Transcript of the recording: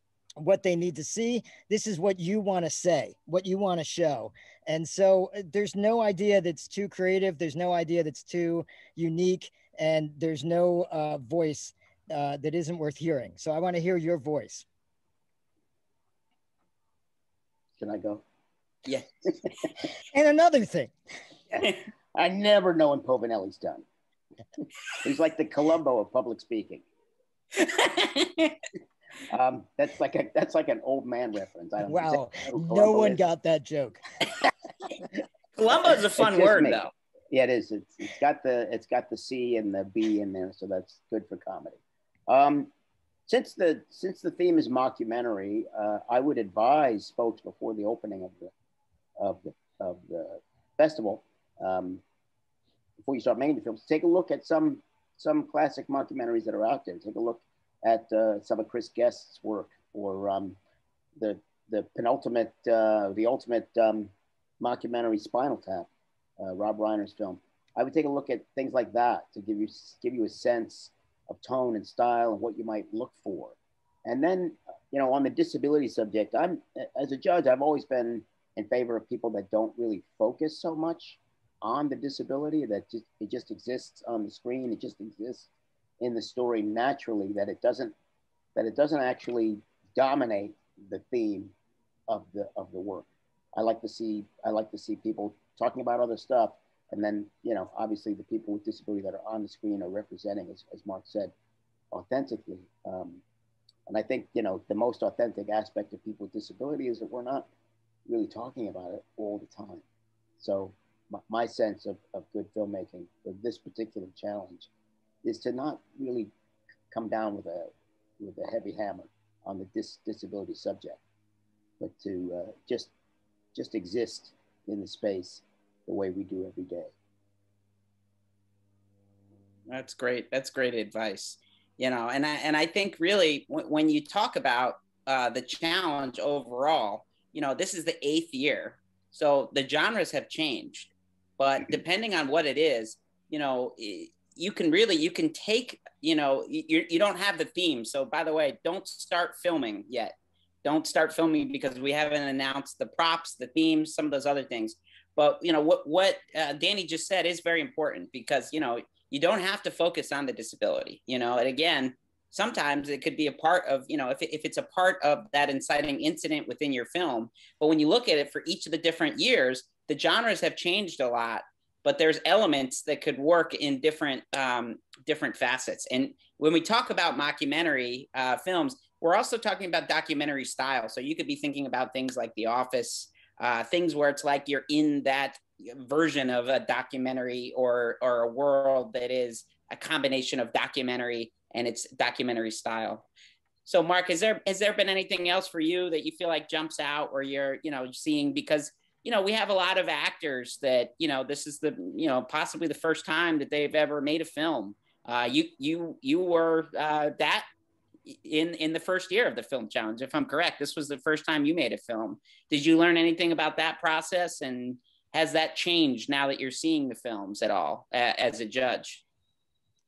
what they need to see. This is what you want to say, what you want to show. And so uh, there's no idea that's too creative. There's no idea that's too unique. And there's no uh, voice uh, that isn't worth hearing. So I want to hear your voice. Can I go? Yeah. and another thing. I never know when Povinelli's done. He's like the Columbo of public speaking. Um, that's like a that's like an old man reference. I don't wow, no one is. got that joke. Columbo is a fun word, me. though. Yeah, it is. It's, it's got the it's got the C and the B in there, so that's good for comedy. Um, since the since the theme is mockumentary, uh, I would advise folks before the opening of the of the of the festival, um, before you start making the films, take a look at some some classic mockumentaries that are out there. Take a look at uh, some of Chris Guest's work or um, the the penultimate, uh, the ultimate um, mockumentary Spinal Tap, uh, Rob Reiner's film. I would take a look at things like that to give you give you a sense of tone and style and what you might look for. And then, you know, on the disability subject, I'm as a judge, I've always been in favor of people that don't really focus so much on the disability that just it just exists on the screen. It just exists in the story naturally that it doesn't that it doesn't actually dominate the theme of the of the work. I like to see I like to see people talking about other stuff, and then you know obviously the people with disability that are on the screen are representing, as, as Mark said, authentically. Um, and I think you know the most authentic aspect of people with disability is that we're not really talking about it all the time. So my, my sense of, of good filmmaking for this particular challenge is to not really come down with a with a heavy hammer on the dis- disability subject, but to uh, just just exist in the space the way we do every day. That's great. That's great advice. You know, and I and I think really w- when you talk about uh, the challenge overall, you know, this is the eighth year, so the genres have changed, but mm-hmm. depending on what it is, you know, you can really you can take you know you, you don't have the theme so by the way don't start filming yet don't start filming because we haven't announced the props the themes some of those other things but you know what what uh, danny just said is very important because you know you don't have to focus on the disability you know and again sometimes it could be a part of you know if, if it's a part of that inciting incident within your film but when you look at it for each of the different years the genres have changed a lot but there's elements that could work in different um, different facets. And when we talk about mockumentary uh, films, we're also talking about documentary style. So you could be thinking about things like The Office, uh, things where it's like you're in that version of a documentary or or a world that is a combination of documentary and its documentary style. So, Mark, has there has there been anything else for you that you feel like jumps out, or you're you know seeing because you know, we have a lot of actors that, you know, this is the, you know, possibly the first time that they've ever made a film. Uh, you, you, you were uh, that in in the first year of the film challenge, if I'm correct. This was the first time you made a film. Did you learn anything about that process, and has that changed now that you're seeing the films at all uh, as a judge?